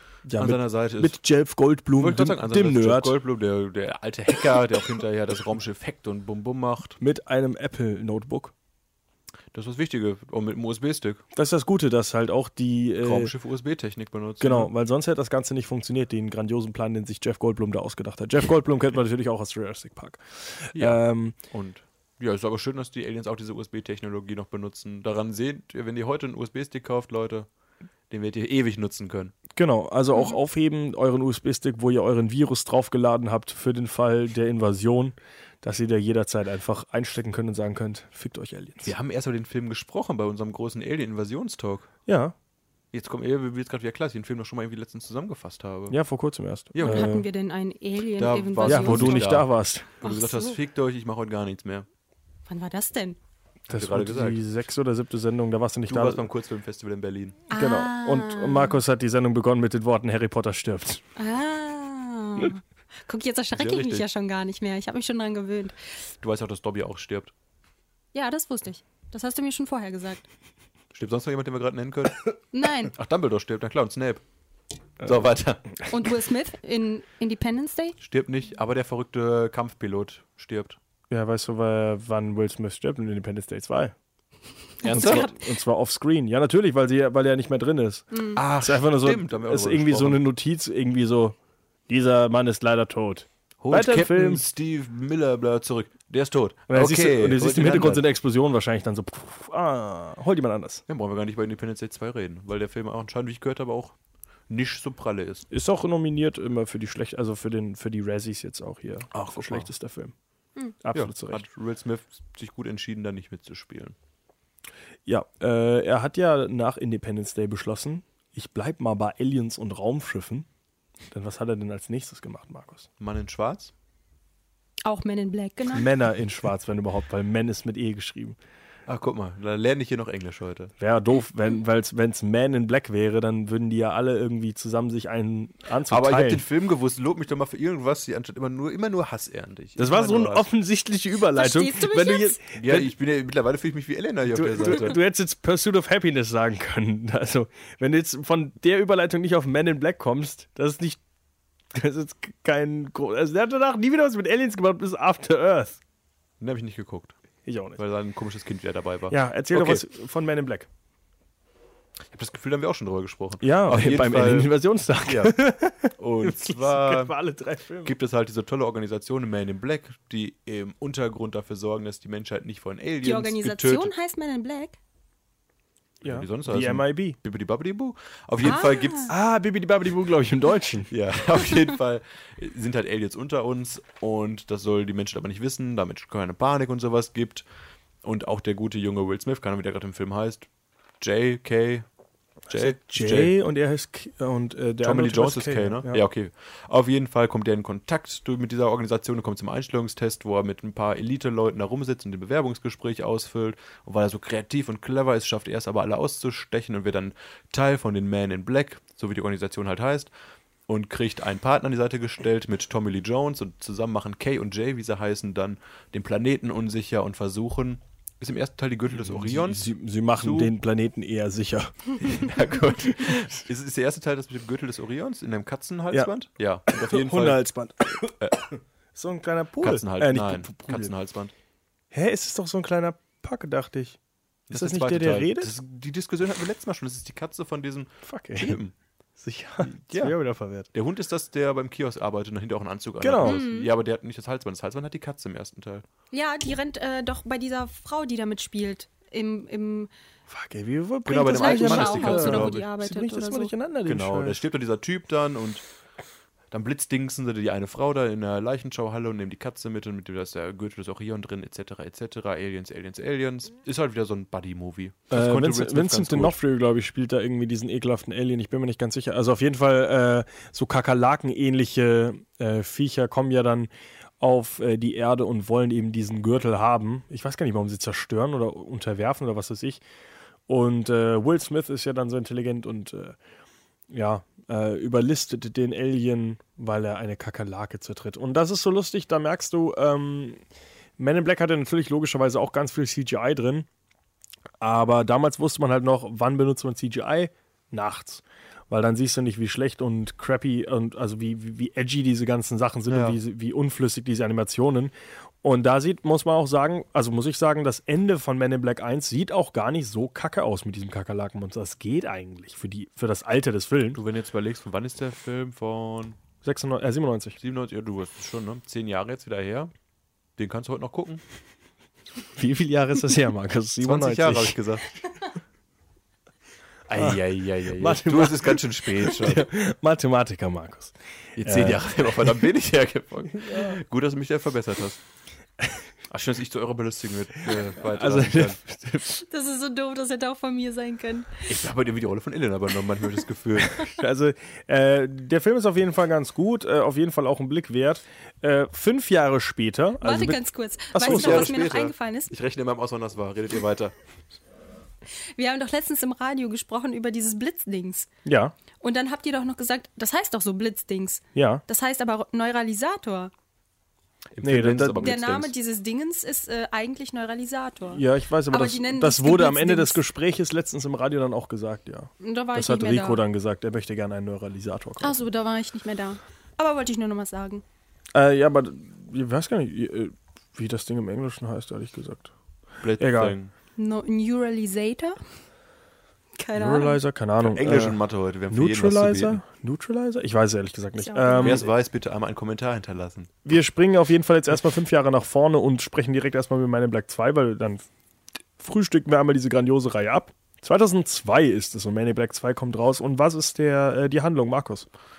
Ja, an mit, seiner Seite ist mit Jeff Goldblum, Wollte dem, ich gerade sagen, dem also Jeff Nerd, Goldblum, der, der alte Hacker, der auch hinterher das Raumschiff hackt und bum bum macht. mit einem Apple-Notebook. Das ist das Wichtige. Und mit einem USB-Stick. Das ist das Gute, dass halt auch die. Äh, Raumschiff USB-Technik benutzt. genau, weil sonst hätte das Ganze nicht funktioniert, den grandiosen Plan, den sich Jeff Goldblum da ausgedacht hat. Jeff Goldblum kennt man natürlich auch aus Jurassic Park. Ja. Ähm, Und ja, ist aber schön, dass die Aliens auch diese USB-Technologie noch benutzen. Daran seht ihr, wenn ihr heute einen USB-Stick kauft, Leute, den werdet ihr ewig nutzen können. Genau, also Mhm. auch aufheben euren USB-Stick, wo ihr euren Virus draufgeladen habt für den Fall der Invasion, dass ihr da jederzeit einfach einstecken könnt und sagen könnt, fickt euch Aliens. Wir haben erst über den Film gesprochen bei unserem großen Alien-Invasionstalk. Ja, Jetzt kommt ihr, wie jetzt gerade wieder klar, dass ich den Film noch schon mal irgendwie letztens zusammengefasst habe. ja, vor kurzem erst. Äh, Ja, okay. Hatten wir denn einen alien Da war- invasion ja, wo du Ach nicht so. da warst. Wo du gesagt hast, so. fickt euch, ich mache heute gar nichts mehr. Wann war das denn? Das ich war gerade die sechste oder siebte Sendung, da warst du nicht Du da. warst beim Kurzfilmfestival in Berlin. genau. Und Markus hat die Sendung begonnen mit den Worten Harry Potter stirbt. Ah. Guck, jetzt erschrecke Sehr ich mich richtig. ja schon gar nicht mehr. Ich habe mich schon dran gewöhnt. Du weißt auch, dass Dobby auch stirbt. Ja, das wusste ich. Das hast du mir schon vorher gesagt. Stirbt sonst noch jemand, den wir gerade nennen können? Nein. Ach, Dumbledore stirbt, na klar, und Snape. So, weiter. Und Will Smith in Independence Day? Stirbt nicht, aber der verrückte Kampfpilot stirbt. Ja, weißt du, wa- wann Will Smith stirbt in Independence Day 2? Ernsthaft? Und zwar offscreen. Ja, natürlich, weil, sie, weil er nicht mehr drin ist. Ach, Mhm. Ist einfach nur so, haben wir auch ist drüber irgendwie so gesprochen. eine Notiz, irgendwie so, dieser Mann ist leider tot. Holt Weiter im Captain Film. Steve Miller bla, zurück. Der ist tot. Und dann siehst du, und du siehst im Hintergrund sind sind Explosionen wahrscheinlich dann so, pff, ah, hol jemand anders. Dann brauchen wir gar nicht über Independence Day 2 reden, weil der Film auch anscheinend, wie ich gehört habe, auch nicht so pralle ist. Ist auch nominiert immer für die schlecht, also für den für die Razzies jetzt auch hier. Ach, für guck mal. schlechtester Film. Absolut zu Recht. hat Will Smith sich gut entschieden, da nicht mitzuspielen. Ja, äh, er hat ja nach Independence Day beschlossen, ich bleib mal bei Aliens und Raumschiffen. Denn was hat er denn als nächstes gemacht, Markus? Mann in Schwarz? Auch Men in Black genannt. Männer in Schwarz, wenn überhaupt, weil Men ist mit E geschrieben. Ach, guck mal, da lerne ich hier noch Englisch heute. Wäre doof, wenn es Man in Black wäre, dann würden die ja alle irgendwie zusammen sich einen Anzug Aber ich habe teilen. den Film gewusst, lob mich doch mal für irgendwas, die anstatt immer nur, immer nur Hass erntig. das war Immer so eine nur Hass. offensichtliche Überleitung. Verstehst du mich wenn du jetzt? jetzt, Ja, ich bin ja, mittlerweile fühle ich mich wie Elena hier auf Du, der du, Seite. du hättest jetzt Pursuit of Happiness sagen können. Also, wenn du jetzt von der Überleitung nicht auf Men in Black kommst, das ist nicht. Das ist kein. gro- Also, der hat danach nie wieder was mit Aliens gemacht, bis After Earth. Den habe ich nicht geguckt, Ich auch nicht. weil da ein komisches Kind wieder dabei war. Ja, erzähl Okay. doch was von Men in Black. Ich habe das Gefühl, da haben wir auch schon drüber gesprochen. Ja, auf jeden beim Fall. Invasionstag. Ja. Und zwar Über alle drei Filme. gibt es halt diese tolle Organisation Man in Black, die im Untergrund dafür sorgen, dass die Menschheit nicht von Aliens Die Organisation getötet heißt Men in Black. Ja. wie sonst Die heißen. MIB. Bibbidi Babbidi Boo. Auf jeden Fall gibt's Ah, Bibidi Babidi Boo, glaube ich, im Deutschen. Ja, auf jeden Fall sind halt Aliens unter uns und das soll die Menschen aber nicht wissen, damit es keine Panik und sowas gibt. Und auch der gute junge Will Smith, keine Ahnung, wie der gerade im Film heißt. J, K, J, Jay und er heißt. K und äh, der Tommy andere Lee Typ Jones ist ist K, ne? Ja. Ja. okay. Auf jeden Fall kommt er in Kontakt du- mit dieser Organisation und kommt zum Einstellungstest, wo er mit ein paar Elite-Leuten da rumsitzt und ein Bewerbungsgespräch ausfüllt. Und weil er so kreativ und clever ist, schafft er es aber alle auszustechen und wird dann Teil von den Man in Black, so wie die Organisation halt heißt, und kriegt einen Partner an die Seite gestellt mit Tommy Lee Jones und zusammen machen Kay und Jay, wie sie heißen, dann den Planeten unsicher und versuchen. Ist im ersten Teil die Gürtel des Orions. Sie, sie machen Zu- den Planeten eher sicher. Ja, gut. Ist, ist der erste Teil das mit dem Gürtel des Orions in einem Katzenhalsband? Ja. Und auf jeden Fall Hundehalsband. so ein kleiner Pudel. Äh, Katzenhalsband. nicht Nein, halt. P- Pudel. Katzenhalsband. Hä, ist es doch so ein kleiner Pack, dachte ich. Ist der das, nicht zweite der, der Teil. redet? Das ist, die Diskussion hatten wir letztes Mal schon. Das ist die Katze von diesem Fuck, ey. Typen. Sicher. Jetzt Ja. bin ich auch wieder verwehrt. Der Hund ist das, der beim Kiosk arbeitet und hinter auch einen Anzug Genau. anhat. Ja, aber der hat nicht das Halsband. Das Halsband hat die Katze im ersten Teil. Ja, die rennt äh, doch bei dieser Frau, die da mitspielt. Im, im Fuck, ey, wie bringt Genau, bei das dem alten eigentlich Mann ist die miteinander? Katze, oder wo die ich. Sie arbeitet bringt das oder mal so. durcheinander, den Genau, da Scheiß. stirbt doch dieser Typ dann und dann blitzdingsen sie die eine Frau da in der Leichenschauhalle und nehmen die Katze mit und mit dem da ist der Gürtel des Orion drin, etc., etc. Aliens, Aliens, Aliens. Ist halt wieder so ein Buddy-Movie. Das Äh, konnte Will Vincent, Smith Vincent ganz gut. D'Onofrio, glaube ich, spielt da irgendwie diesen ekelhaften Alien. Ich bin mir nicht ganz sicher. Also auf jeden Fall äh, so Kakerlaken-ähnliche äh, Viecher kommen ja dann auf äh, die Erde und wollen eben diesen Gürtel haben. Ich weiß gar nicht, warum sie zerstören oder unterwerfen oder was weiß ich. Und äh, Will Smith ist ja dann so intelligent und äh, ja, äh, überlistet den Alien, weil er eine Kakerlake zertritt. Und das ist so lustig, da merkst du, ähm, Man in Black hatte natürlich logischerweise auch ganz viel CGI drin. Aber damals wusste man halt noch, wann benutzt man CGI? Nachts. Weil dann siehst du nicht, wie schlecht und crappy und also wie, wie, wie edgy diese ganzen Sachen sind Ja. und wie, wie unflüssig diese Animationen. Und da sieht, muss man auch sagen, also muss ich sagen, das Ende von Men in Black 1 sieht auch gar nicht so kacke aus mit diesem Kakerlakenmonster. Das geht eigentlich für, die, für das Alter des Films. Du, wenn du jetzt überlegst, von wann ist der Film? Von 96, äh, 97. 97, ja, du hast es schon, ne? Zehn Jahre jetzt wieder her. Den kannst du heute noch gucken. Mhm. Wie viele Jahre ist das her, Markus? 20 Jahre, habe ich gesagt. Ah. Eieieiei. Du, es ist ganz schön spät schon. Mathematiker, Markus. Jetzt zehn Jahre, aber verdammt wenig hergefangen. Gut, dass du mich da verbessert hast. Ach, schön, dass ich zu eurer Belustigung mit, äh, weiter. Also, das ist so doof, das hätte auch von mir sein können. ich habe dir die Rolle von Elena übernommen, manchmal das Gefühl. Also, äh, der Film ist auf jeden Fall ganz gut, äh, auf jeden Fall auch ein Blick wert. Äh, fünf Jahre später, also Warte mit- ganz kurz. Ach so, weißt du noch, Jahre was mir noch später. eingefallen ist? Ich rechne immer im Ausland, was war. Redet ihr weiter. Wir haben doch letztens im Radio gesprochen über dieses Blitzdings. ja, Und dann habt ihr doch noch gesagt, das heißt doch so Blitzdings. ja. Das heißt aber Neuralisator. Im Nee, Film dann- nennt's dann- aber Der Blitzdings. Name dieses Dingens ist äh, eigentlich Neuralisator. Ja, ich weiß, aber, Aber das, die nennen das sich wurde am Ende des Gebietsdings. Gespräches letztens im Radio dann auch gesagt, ja. Und Da war Das ich hat nicht mehr Rico da. dann gesagt, er möchte gerne einen Neuralisator kaufen. Achso, da war ich nicht mehr da. Aber wollte ich nur noch mal sagen. Äh, ja, aber ich weiß gar nicht, äh, wie das Ding im Englischen heißt, ehrlich gesagt. Blitzding. Egal. No, Neuralisator? Keine Ahnung. Neuralizer, keine Ahnung. Englisch äh, und Mathe heute. Wir haben für jeden was zu Neutralizer? bieten. Neutralizer? Ich weiß es ehrlich gesagt nicht. Ist ja Wer Ähm, es weiß, bitte einmal einen Kommentar hinterlassen. wir springen auf jeden Fall jetzt erstmal fünf Jahre nach vorne und sprechen direkt erstmal mit Man in Black 2, weil dann frühstücken wir einmal diese grandiose Reihe ab. 2002 ist es und Man in Black 2 kommt raus. Und was ist der, äh, die Handlung, Markus?